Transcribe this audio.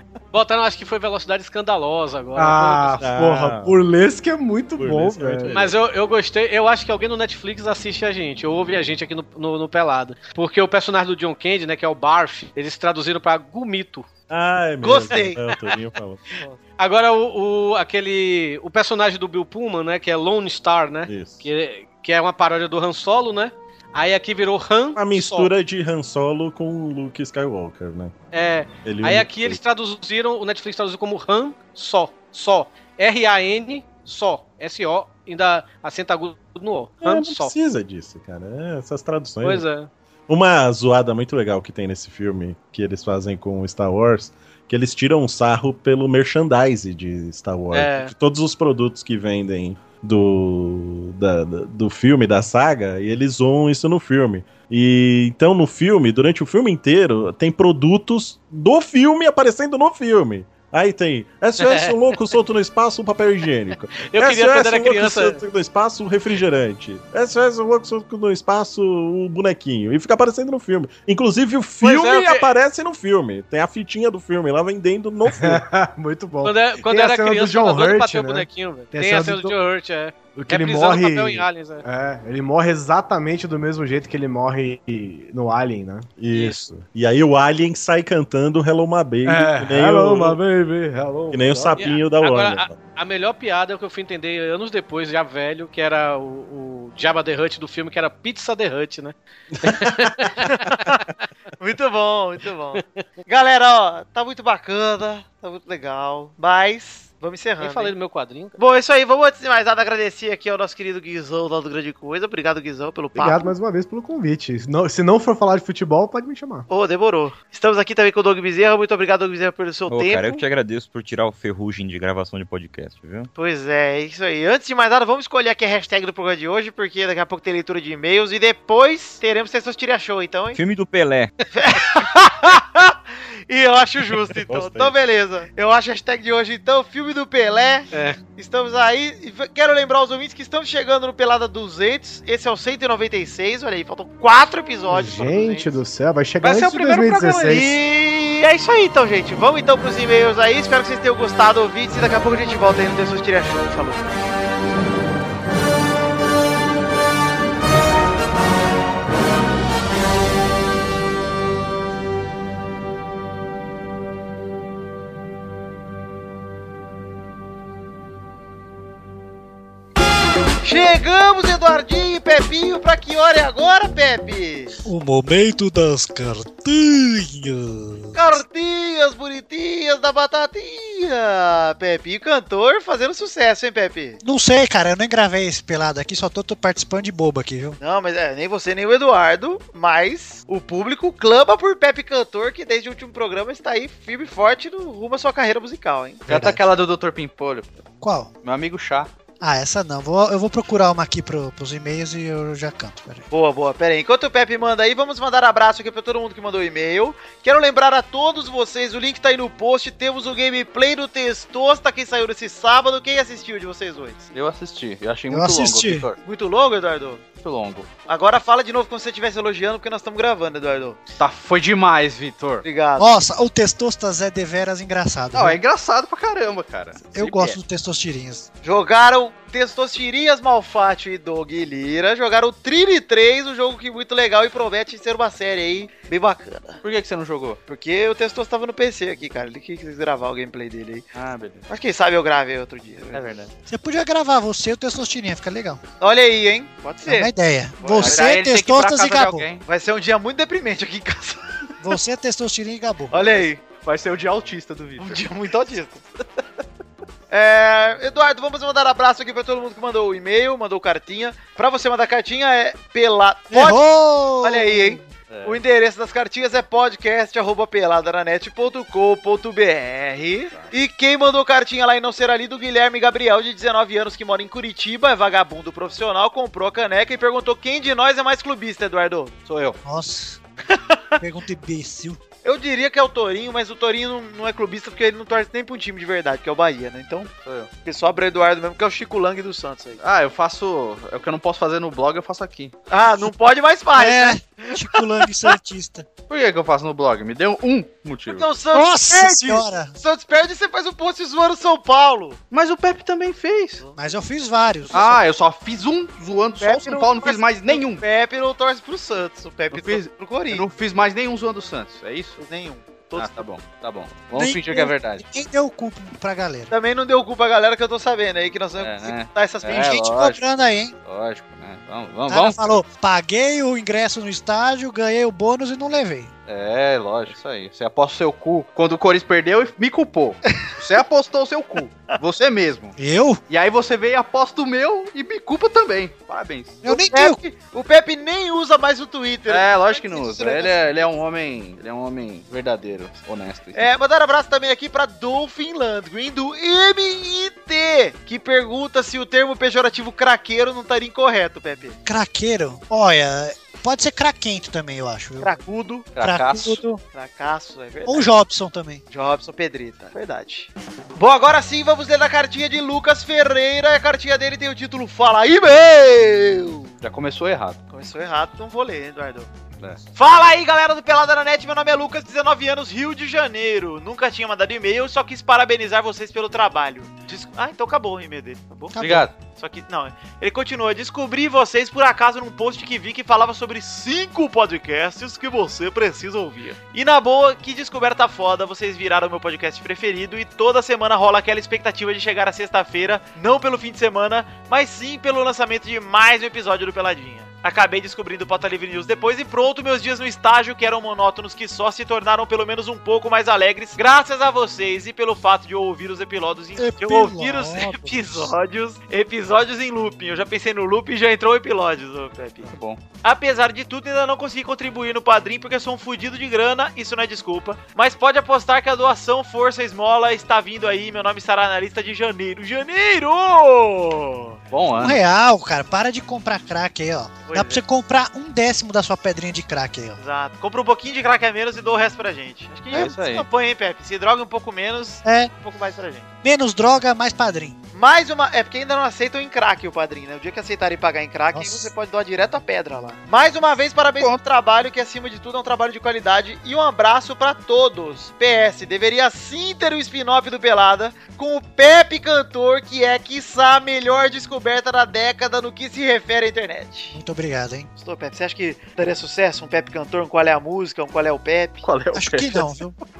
Botaram, acho que foi velocidade escandalosa agora. ah, tá. porra, burlesca é muito Burlesca bom, é muito velho. assim. Mas eu, eu gostei, eu acho que alguém no Netflix assiste a gente, ou ouve a gente aqui no, no, no Pelada. Porque o personagem do John Candy, né, que é o Barf, eles traduziram pra Gumito. Ai, meu Gostei. Deus, é, o Torinho falou. Agora, o, o- aquele. O personagem do Bill Pullman, né, que é Lone Star, né? Isso. Que, que é uma paródia do Han Solo, né? Aí aqui virou Han. Uma mistura de Han Solo com Luke Skywalker, né? Solo. É. Ele Aí aqui eles traduziram, o Netflix traduziu como Han só. Só. R-A-N só. S-O. Ainda acenta agudo no O. É, Han não só. precisa disso, cara. É, essas traduções. Pois é. Uma zoada muito legal que tem nesse filme, que eles fazem com Star Wars, que eles tiram um sarro pelo merchandise de Star Wars. É. Que Todos os produtos que vendem do, da- da- do filme, da saga, e eles zoam isso no filme. E então no filme, durante o filme inteiro, tem produtos do filme aparecendo no filme. Aí tem SOS um louco solto no espaço, um papel higiênico. Eu queria SOS quando era Louco criança. Solto no espaço, um refrigerante. é SOS Louco Solto no espaço, um bonequinho. E fica aparecendo no filme. Inclusive, o filme é, eu que- aparece no filme. Tem a fitinha do filme lá vendendo no filme. muito bom. Quando, é- quando Tem a era cena do criança, John eu adoro Hurt, bater o né? bonequinho, velho. Tem Tem, a a cena cena do do John Hurt, é. O que ele Reprisando morre. papel em Aliens, é. É, ele morre exatamente do mesmo jeito que ele morre no Alien, né? Isso. E aí o Alien sai cantando Hello My Baby. É, que nem, o, É, baby, hello. que nem o sapinho da Agora, Warner. A melhor piada é o que eu fui entender anos depois, já velho, que era o, o Jabba the Hutt do filme, que era Pizza the Hutt, né? Muito bom, muito bom. Galera, ó, tá muito bacana, tá muito legal, mas Vamos encerrando. Nem falei hein? do meu quadrinho. cara. Bom, é isso aí. Vamos antes de mais nada agradecer aqui ao nosso querido Guizão lá do Grande Coisa. Obrigado, Guizão, pelo papo. Obrigado mais uma vez pelo convite. Se não, se não for falar de futebol, pode me chamar. Ô, demorou. Estamos aqui também com o Doug Bezerra. Muito obrigado, Doug Bezerra, pelo seu Ô, tempo. cara, eu te agradeço por tirar o ferrugem de gravação de podcast, viu? Pois é, é isso aí. Antes de mais nada, vamos escolher aqui a hashtag do programa de hoje, porque daqui a pouco tem leitura de e-mails e depois teremos sessões tiria show, então, hein? Filme do Pelé. e eu acho justo, então. Gostei. Então, beleza. Eu acho a hashtag de hoje, então, filme do Pelé. É. Estamos aí. E v- Quero lembrar aos ouvintes que estamos chegando no Pelada 200. Esse é o 196, olha aí, faltam quatro episódios. para Gente 200. do céu, vai chegar Vai ser antes o de primeiro programa 2016. E é isso aí, então, gente. Vamos, então, pros e-mails aí. Espero que vocês tenham gostado, ouvintes. E daqui a pouco a gente volta aí no Sessões tiria show. Falou. Chegamos, Eduardinho e Pepinho, pra que hora é agora, Pepe? O momento das cartinhas. Cartinhas bonitinhas da batatinha! Pepe, cantor fazendo sucesso, hein, Pepe? Não sei, cara, eu nem gravei esse pelado aqui, só tô, tô participando de boba aqui, viu? Não, mas é, nem você nem o Eduardo, mas o público clama por Pepe Cantor, que desde o último programa está aí firme e forte no rumo à sua carreira musical, hein? Verdade. Canta aquela do Dr. Pimpolho, Qual? tá meu amigo chá. Ah, essa não. Vou, eu vou procurar uma aqui pro, pros e-mails e eu já canto. Peraí. Boa, boa. Pera aí. Enquanto o Pepe manda aí, vamos mandar abraço aqui pra todo mundo que mandou e-mail. Quero lembrar a todos vocês, o link tá aí no post. Temos o gameplay do Testosta que saiu nesse sábado. Quem assistiu de vocês hoje? Eu assisti, eu achei Eu muito assisti. longo, Vitor. Muito longo, Eduardo? Muito longo. Agora fala de novo como se você estivesse elogiando, porque nós estamos gravando, Eduardo. Tá, foi demais, Vitor. Obrigado. Nossa, o Testostas é deveras engraçado. Não, viu? é engraçado pra caramba, cara. eu Sempre gosto é. do Testostirinhas. Jogaram Testostirias, Malfátio e Doug e Lira. Jogaram o Trini 3, um jogo que é muito legal e promete ser uma série aí bem bacana. Por que, que você não jogou? Porque o Testosta tava no PC aqui, cara. Ele que quis gravar o gameplay dele aí. Ah, beleza. Mas quem sabe eu gravei outro dia. né? É verdade. Você podia gravar você e o Testostirinha, fica legal. Olha aí, hein? Pode É uma ser. ideia. Aí Você, ele tem que ir é pra Testostas casa e de Gabu. alguém. Vai ser um dia muito deprimente aqui em casa. Você, Testostirinha e Gabu. Olha aí. Vai ser o de autista do Um Vitor. dia muito autista. É, Eduardo, vamos mandar abraço aqui pra todo mundo que mandou o e-mail, mandou cartinha. Pra você mandar cartinha é pela. Pod... Errou! Olha aí, hein? O endereço das cartinhas é podcast.peladananet.com.br. E quem mandou cartinha lá e não ser ali do Guilherme Gabriel, de 19 anos, que mora em Curitiba, é vagabundo profissional, comprou a caneca e perguntou quem de nós é mais clubista, Eduardo. Sou eu. Nossa. Pergunta imbecil. Eu diria que é o Torinho, mas o Torinho não, não é clubista porque ele não torce nem pra um time de verdade, que é o Bahia, né? Então, Sou eu. o pessoal abre o Eduardo mesmo, que é o Chico Lang do Santos aí. Ah, eu faço. É o que eu não posso fazer no blog, eu faço aqui. Ah, não pode mais faz, né? É, Chico Lang Santista. Por que, que eu faço no blog? Me deu um motivo. Porque Então, o Santos Nossa perde. senhora! O Santos perde e você faz um post zoando São Paulo. Mas o Pepe também fez. Mas eu fiz vários. Ah, eu só fiz um zoando só o Pepe São Paulo, não fiz torce- mais nenhum. O Pepe não torce pro Santos, o Pepe Não fiz- torce pro Eu Corinthians. não fiz mais nenhum zoando o Santos, é isso? Nenhum. Todos- um. Ah, tá bom, tá bom. Vamos Nem- fingir que é verdade. Quem deu o culpa pra galera? Também não deu culpa a galera que eu tô sabendo aí, que nós vamos É, conseguir né? botar essas É, Tem pinches. gente lógico. cobrando aí, hein? Lógico, né? Vamos, O vamos, cara vamos. falou, paguei o ingresso no estádio, ganhei o bônus e não levei. É, lógico, isso aí. Você aposta o seu cu quando o Corinthians perdeu e me culpou. Você apostou o seu cu, você mesmo. Eu? E aí você veio e aposta o meu e me culpa também. Parabéns. Eu nem O dei o Pepe, o Pepe nem usa mais o Twitter. É, lógico que não Isso, usa. né? Ele é, ele é um homem, ele é um homem verdadeiro, honesto. É, mandar abraço também aqui pra Dolphin Landgreen do MIT, que pergunta se o termo pejorativo craqueiro não estaria incorreto, Pepe. craqueiro. Olha, pode ser craquento também, eu acho. Viu? Cracudo, Fracasso. Cracudo. cracasso, é verdade. Ou Jobson também. Jobson Pedrita, verdade. Bom, agora sim vamos ler a cartinha de Lucas Ferreira. A cartinha dele tem o título Fala aí, meu! Já começou errado. Começou errado, não vou ler, hein, Eduardo. É. Fala aí, galera do Pelada na Net, meu nome é Lucas, 19 anos, Rio de Janeiro. Nunca tinha mandado e-mail, só quis parabenizar vocês pelo trabalho. Des- Ah, então acabou o e-mail dele, tá bom? Obrigado. Só que, não, ele continua. Descobri vocês por acaso num post que vi que falava sobre cinco podcasts que você precisa ouvir. E na boa, que descoberta foda, vocês viraram meu podcast preferido e toda semana rola aquela expectativa de chegar à sexta-feira, não pelo fim de semana, mas sim pelo lançamento de mais um episódio do Peladinha. Acabei descobrindo o Pauta Livre News depois e pronto, meus dias no estágio, que eram monótonos que só se tornaram pelo menos um pouco mais alegres, graças a vocês e pelo fato de eu ouvir os epilodos em... de eu ouvir os Epilodos. episódios, episódios em looping. Eu já pensei no looping e já entrou episódios, ô Pepe. Muito Tá bom. Apesar de tudo, ainda não consegui contribuir no Padrim porque eu sou um fudido de grana, isso não é desculpa. Mas pode apostar que a doação Força Esmola está vindo aí, meu nome estará na lista de janeiro. Janeiro! Bom Um ano. real, cara, para de comprar crack aí, ó. Pois Dá é. pra você comprar um décimo da sua pedrinha de crack aí, ó. Exato. Compra um pouquinho de crack a menos e doa o resto pra gente. Acho que É isso aí. campanha, hein, Pepe? Se droga um pouco menos, É, um pouco mais pra gente. menos droga, mais padrinho. Mais uma. É porque ainda não aceitam em crack o padrinho, né? O dia que aceitarem pagar em crack, aí Nossa. você pode doar direto a pedra lá. Mais uma vez, parabéns pelo trabalho, que acima de tudo é um trabalho de qualidade. E um abraço pra todos. PS, deveria sim ter o spin-off do Pelada com o Pepe Cantor, que é, quiçá, a melhor descoberta da década no que se refere à internet. Muito obrigado, hein? Estou, Pepe. Você acha que daria sucesso um Pepe Cantor, um Qual é a Música, um Qual é o Pepe? Qual é o Acho que não, viu?